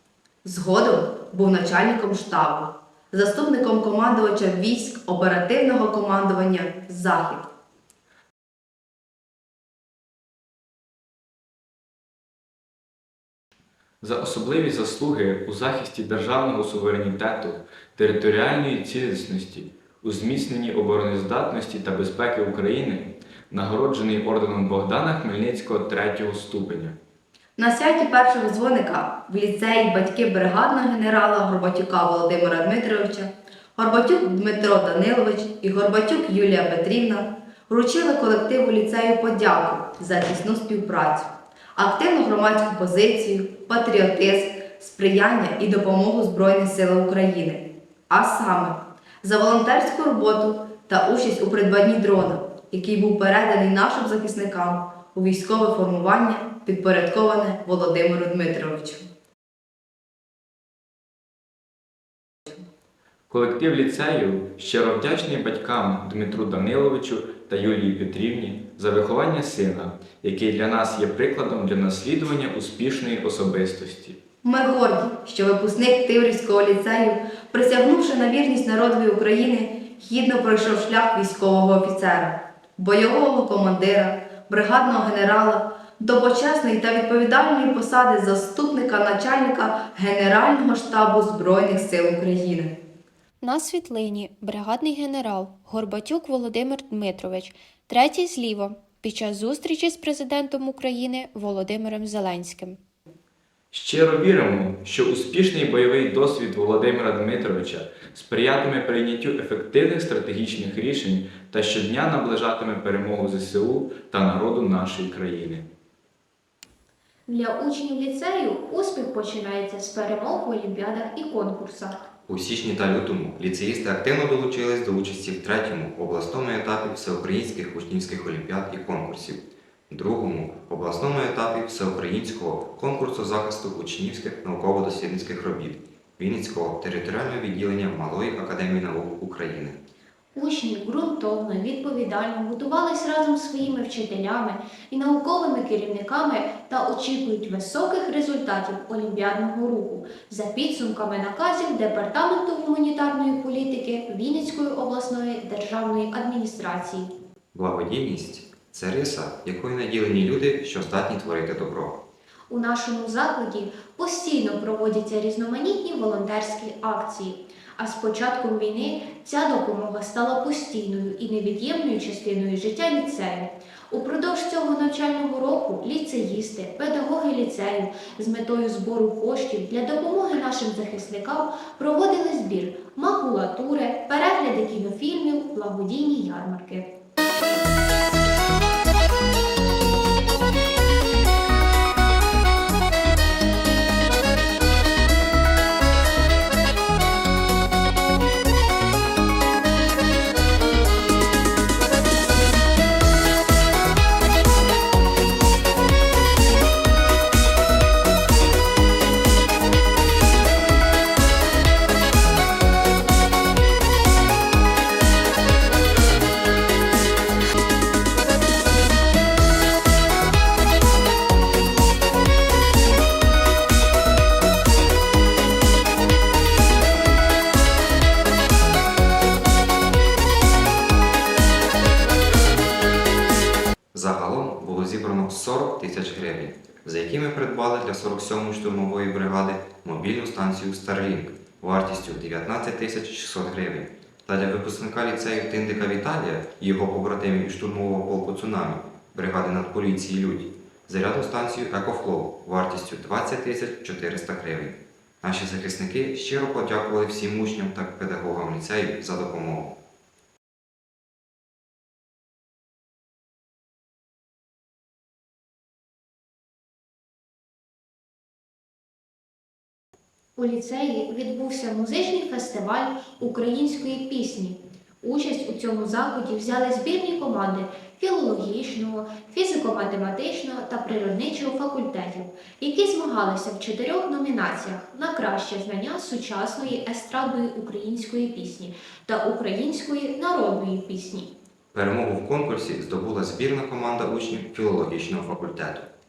Згодом був начальником штабу, заступником командувача військ оперативного командування Захід. За особливі заслуги у захисті державного суверенітету, територіальної цілісності, у зміцненні обороноздатності та безпеки України, нагороджений орденом Богдана Хмельницького третього ступеня. На святі першого дзвоника в ліцеї батьки бригадного генерала Горбатюка Володимира Дмитровича, Горбатюк Дмитро Данилович і Горбатюк Юлія Петрівна вручили колективу ліцею подяку за тісну співпрацю, активну громадську позицію, патріотизм, сприяння і допомогу Збройним силам України, а саме за волонтерську роботу та участь у придбанні дрона, який був переданий нашим захисникам у військове формування, підпорядковане Володимиру Дмитровичу. Колектив ліцею щиро вдячний батькам Дмитру Даниловичу та Юлії Петрівні за виховання сина, який для нас є прикладом для наслідування успішної особистості. Ми горді, що випускник Тиврівського ліцею, присягнувши на вірність народові України, гідно пройшов шлях військового офіцера, бойового командира, бригадного генерала до почесної та відповідальної посади заступника начальника Генерального штабу Збройних сил України. На світлині бригадний генерал Горбатюк Володимир Дмитрович, третій зліва, під час зустрічі з президентом України Володимиром Зеленським. Щиро віримо, що успішний бойовий досвід Володимира Дмитровича сприятиме прийняттю ефективних стратегічних рішень та щодня наближатиме перемогу ЗСУ та народу нашої країни. Для учнів ліцею успіх починається з перемог в олімпіадах і конкурсах. У січні та лютому ліцеїсти активно долучились до участі в третьому обласному етапі всеукраїнських учнівських олімпіад і конкурсів, другому обласному етапі всеукраїнського конкурсу захисту учнівських науково-дослідницьких робіт Вінницького територіального відділення Малої академії наук України. Учні ґрунтовно, відповідально готувались разом з своїми вчителями і науковими керівниками та очікують високих результатів олімпіадного руху за підсумками наказів Департаменту гуманітарної політики Вінницької обласної державної адміністрації. Благодійність це риса, якою наділені люди, що здатні творити добро. У нашому закладі постійно проводяться різноманітні волонтерські акції. А з початком війни ця допомога стала постійною і невід'ємною частиною життя ліцею. Упродовж цього навчального року ліцеїсти, педагоги ліцею з метою збору коштів для допомоги нашим захисникам проводили збір макулатури, перегляди кінофільмів, благодійні ярмарки. Станцію вартістю 19 тисяч 600 гривень. Та для випускника ліцею Тиндика Віталія і його побратимів штурмового полку Цунамі бригади Нацполіції Людь зарядну станцію Екофлоу вартістю 20 тисяч 400 гривень. Наші захисники щиро подякували всім учням та педагогам ліцею за допомогу. У ліцеї відбувся музичний фестиваль української пісні. Участь у цьому заході взяли збірні команди філологічного, фізико-математичного та природничого факультетів, які змагалися в чотирьох номінаціях на краще знання сучасної естрадної української пісні та української народної пісні. Перемогу в конкурсі здобула збірна команда учнів філологічного факультету.